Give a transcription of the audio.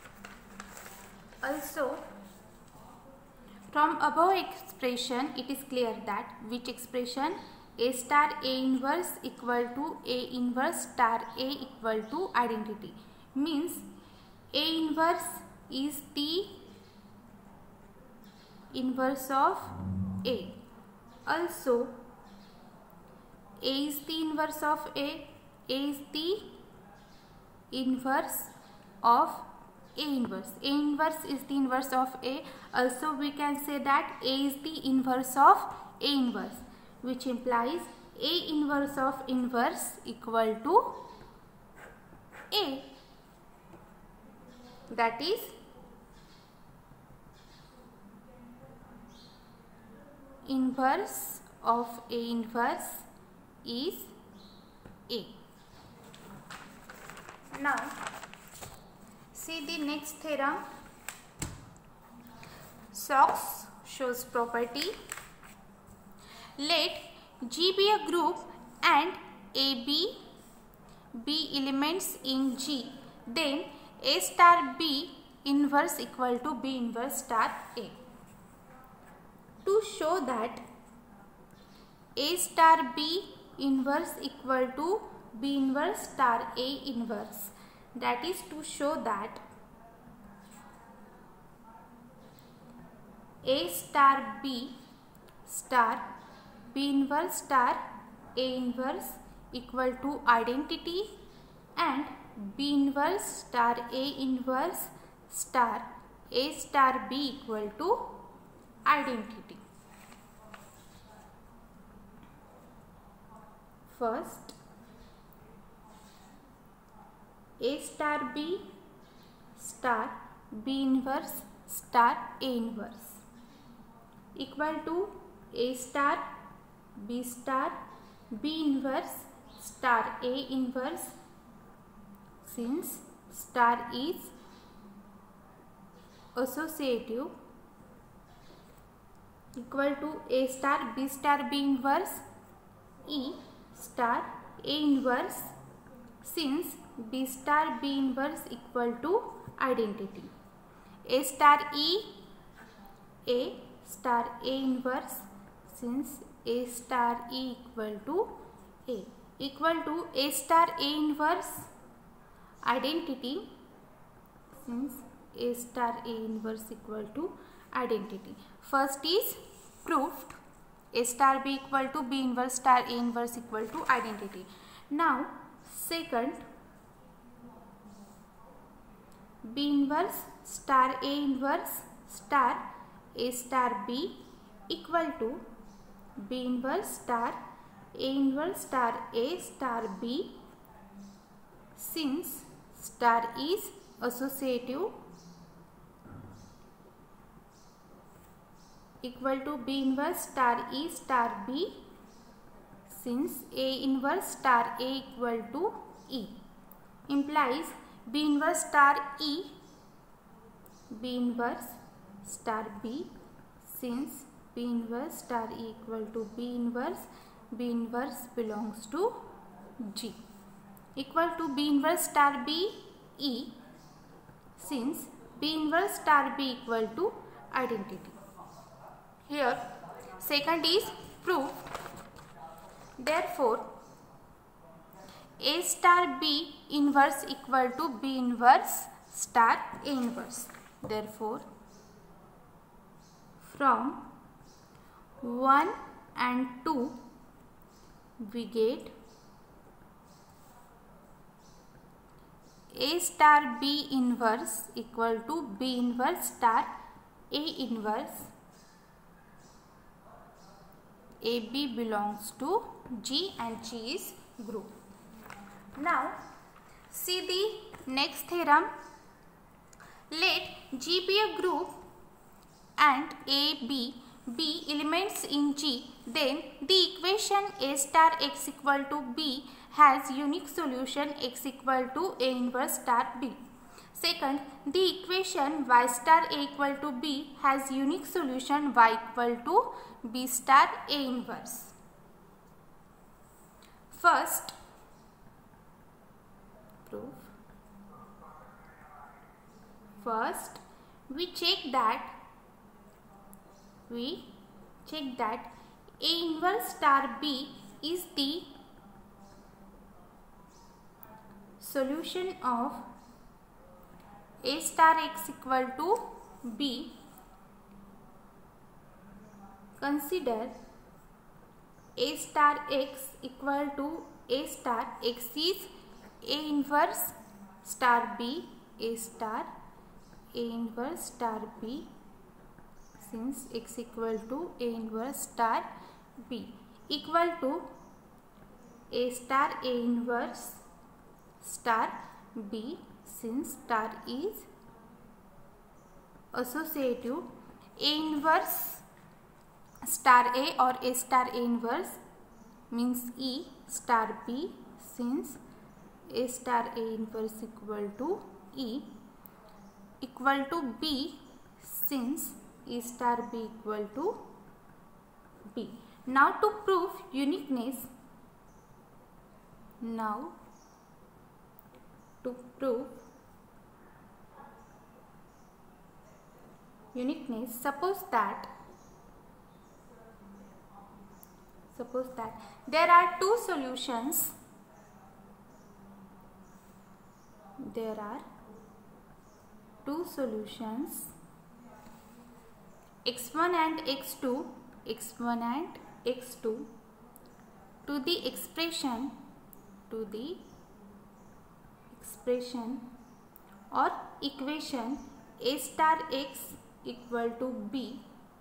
Also, from above expression, it is clear that which expression A star A inverse equal to A inverse star A equal to identity means A inverse is the inverse of A. Also, A is the inverse of A. A is the inverse of a inverse. A inverse is the inverse of A. Also we can say that A is the inverse of A inverse which implies A inverse of inverse equal to A. That is inverse of A inverse is A. Now See the next theorem. Socks shoes property. Let G be a group and AB be elements in G. Then A star B inverse equal to B inverse star A. To show that A star B inverse equal to B inverse star A inverse that is to show that A star B star B inverse star A inverse equal to identity and B inverse star A inverse star A star B equal to identity. First A star B star B inverse star A inverse equal to A star B star B inverse star A inverse since star is associative equal to A star B star B inverse E star A inverse since B star B inverse equal to identity. A star E A star A inverse since A star E equal to A equal to A star A inverse identity since A star A inverse equal to identity. First is proved A star B equal to B inverse star A inverse equal to identity. Now second B inverse star A inverse star A star B equal to B inverse star A inverse star A star B since star is associative equal to B inverse star E star B since A inverse star A equal to E implies B inverse star E B inverse star B since B inverse star equal to B inverse B inverse belongs to G equal to B inverse star B E since B inverse star B equal to identity. Here second is proof. Therefore A star B inverse equal to B inverse star A inverse. Therefore from 1 and 2 we get A star B inverse equal to B inverse star A inverse AB belongs to G and G is group. Now see the next theorem. Let G be a group and A, B, elements in G then the equation A star x equal to B has unique solution x equal to A inverse star B. Second, the equation y star A equal to B has unique solution y equal to B star A inverse. First, proof. First, we check that we check that A inverse star B is the solution of A star x equal to B. Consider A star x equal to A star x is A inverse star B A star A inverse star B since x equal to A inverse star B. Equal to A star A inverse star B since star is associative A inverse star A or A star A inverse means E star B since A star A inverse equal to E equal to B since E star B equal to B. Now to prove uniqueness, now to prove uniqueness, suppose that suppose that there are two solutions there are two solutions x1 and x2 x1 and x2 to the expression to the expression or equation a star x equal to b.